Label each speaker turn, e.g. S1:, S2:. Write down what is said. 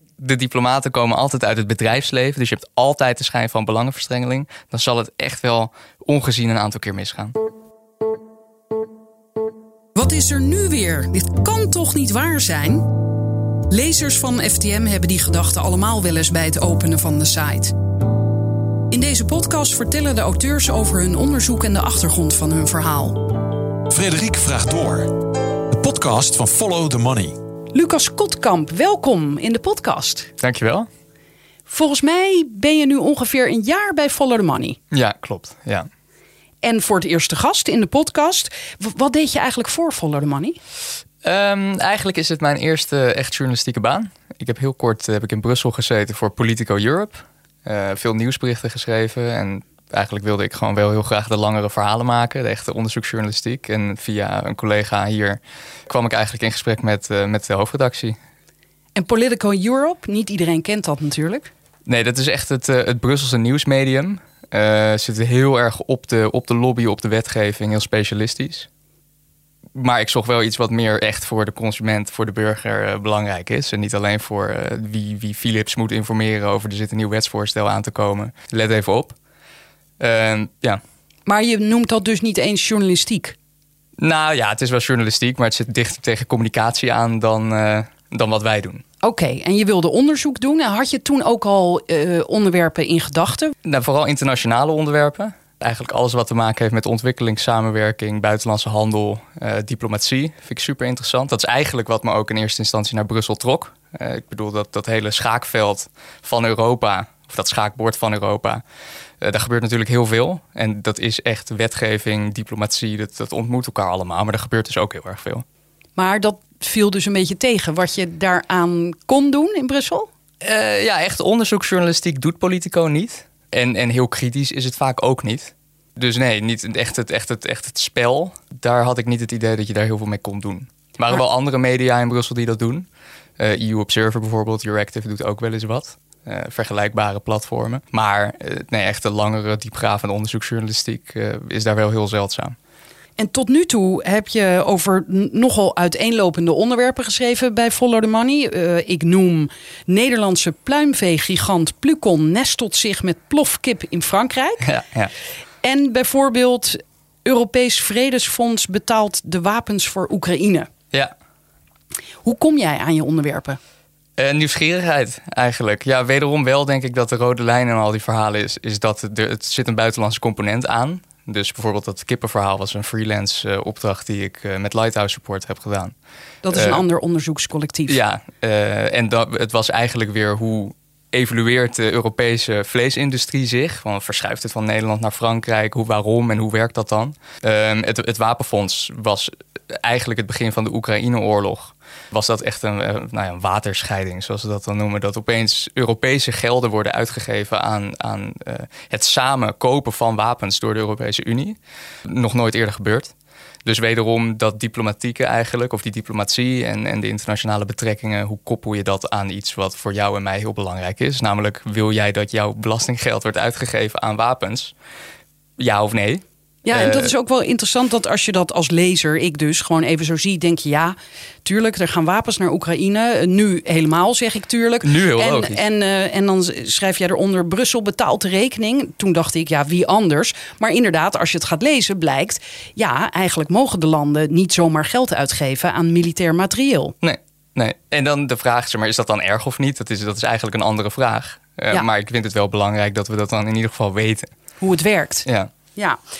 S1: De diplomaten komen altijd uit het bedrijfsleven, dus je hebt altijd de schijn van belangenverstrengeling. Dan zal het echt wel ongezien een aantal keer misgaan.
S2: Wat is er nu weer? Dit kan toch niet waar zijn? Lezers van FTM hebben die gedachten allemaal wel eens bij het openen van de site. In deze podcast vertellen de auteurs over hun onderzoek en de achtergrond van hun verhaal.
S3: Frederik vraagt door. De podcast van Follow the Money.
S2: Lucas Kotkamp, welkom in de podcast.
S1: Dankjewel.
S2: Volgens mij ben je nu ongeveer een jaar bij Follow the Money.
S1: Ja, klopt. Ja.
S2: En voor het eerste gast in de podcast. Wat deed je eigenlijk voor Follow the Money?
S1: Ehm, eigenlijk is het mijn eerste echt journalistieke baan. Ik heb heel kort eh, heb ik in Brussel gezeten voor Politico Europe. Eh, veel nieuwsberichten geschreven. En eigenlijk wilde ik gewoon wel heel graag de langere verhalen maken. De echte onderzoeksjournalistiek. En via een collega hier kwam ik eigenlijk in gesprek met, eh, met de hoofdredactie.
S2: En Politico Europe, niet iedereen kent dat natuurlijk.
S1: Nee, dat is echt het, eh, het Brusselse nieuwsmedium. Eh zit heel erg op de, op de lobby, op de wetgeving, heel specialistisch. Maar ik zocht wel iets wat meer echt voor de consument, voor de burger belangrijk is. En niet alleen voor wie, wie Philips moet informeren over er zit een nieuw wetsvoorstel aan te komen. Let even op. Ja.
S2: Maar je noemt dat dus niet eens journalistiek.
S1: Nou ja, het is wel journalistiek, maar het zit dichter tegen communicatie aan dan, eh, dan wat wij doen.
S2: Oké, en je wilde onderzoek doen. En had je toen ook al eh, onderwerpen in gedachten?
S1: Nou, vooral internationale onderwerpen. Eigenlijk alles wat te maken heeft met ontwikkeling, samenwerking, buitenlandse handel, eh, diplomatie. Vind ik super interessant. Dat is eigenlijk wat me ook in eerste instantie naar Brussel trok. Ik bedoel, dat, dat hele schaakveld van Europa, of dat schaakbord van Europa, eh, daar gebeurt natuurlijk heel veel. En dat is echt wetgeving, diplomatie, dat, dat ontmoet elkaar allemaal. Maar er gebeurt dus ook heel erg veel.
S2: Maar dat viel dus een beetje tegen wat je daaraan kon doen in Brussel.
S1: Eh, ja, echt onderzoeksjournalistiek doet Politico niet. En, en heel kritisch is het vaak ook niet. Dus nee, niet echt het, echt, het, echt het spel. Daar had ik niet het idee dat je daar heel veel mee kon doen. Er waren
S2: Maar-
S1: wel andere media in Brussel die dat doen. Eh, EU Observer bijvoorbeeld, Euractiv doet ook wel eens wat. Eh, vergelijkbare platformen. Maar eh, nee, echt de langere, diepgravende onderzoeksjournalistiek eh, is daar wel heel zeldzaam.
S2: En tot nu toe heb je over nogal uiteenlopende onderwerpen geschreven bij Follow the Money. Ik noem Nederlandse pluimveegigant Plucon nestelt zich met plofkip in Frankrijk.
S1: Ja, ja.
S2: En bijvoorbeeld Europees Vredesfonds betaalt de wapens voor Oekraïne.
S1: ja.
S2: Hoe kom jij aan je onderwerpen?
S1: Eh, nieuwsgierigheid eigenlijk. Ja, wederom wel denk ik dat de rode lijn in al die verhalen is, is dat het, er, het zit een buitenlandse component aan. Dus bijvoorbeeld dat kippenverhaal was een freelance eh, opdracht die ik eh, met Lighthouse Support heb gedaan.
S2: Dat is een ander onderzoekscollectief.
S1: Ja, en dat, het was eigenlijk weer hoe evolueert de Europese vleesindustrie zich? Want verschuift het van Nederland naar Frankrijk? Hoe, waarom en hoe werkt dat dan? Ehm, het, het wapenfonds was eigenlijk het begin van de Oekraïne-oorlog. Was dat echt een, eh, nou ja, een waterscheiding, zoals ze dat dan noemen? Dat opeens Europese gelden worden uitgegeven aan, aan eh, het samen kopen van wapens door de Europese Unie. Nog nooit eerder gebeurd. Dus wederom dat diplomatieke eigenlijk, of die diplomatie en, en de internationale betrekkingen, hoe koppel je dat aan iets wat voor jou en mij heel belangrijk is? Namelijk, wil jij dat jouw belastinggeld wordt uitgegeven aan wapens? Ja of nee?
S2: Ja, en
S1: Eh,
S2: dat is ook wel interessant dat als je dat als lezer, ik dus, gewoon even zo zie, denk je ja, tuurlijk, er gaan wapens naar Oekraïne. Eh, Nu helemaal, zeg ik tuurlijk.
S1: Nu heel
S2: en,
S1: logisch.
S2: En, eh, en dan schrijf jij eronder, Brussel betaalt de rekening. Toen dacht ik, ja, wie anders? Maar inderdaad, als je het gaat lezen, blijkt, ja, eigenlijk mogen de landen niet zomaar geld uitgeven aan militair materieel.
S1: Nee, nee. En dan de vraag, zeg maar, is dat dan erg of niet? Dat is, dat is eigenlijk een andere vraag. Eh,
S2: Ja.
S1: Maar ik vind het wel belangrijk dat we dat dan in ieder geval weten.
S2: Hoe het werkt.
S1: Ja.
S2: Ja,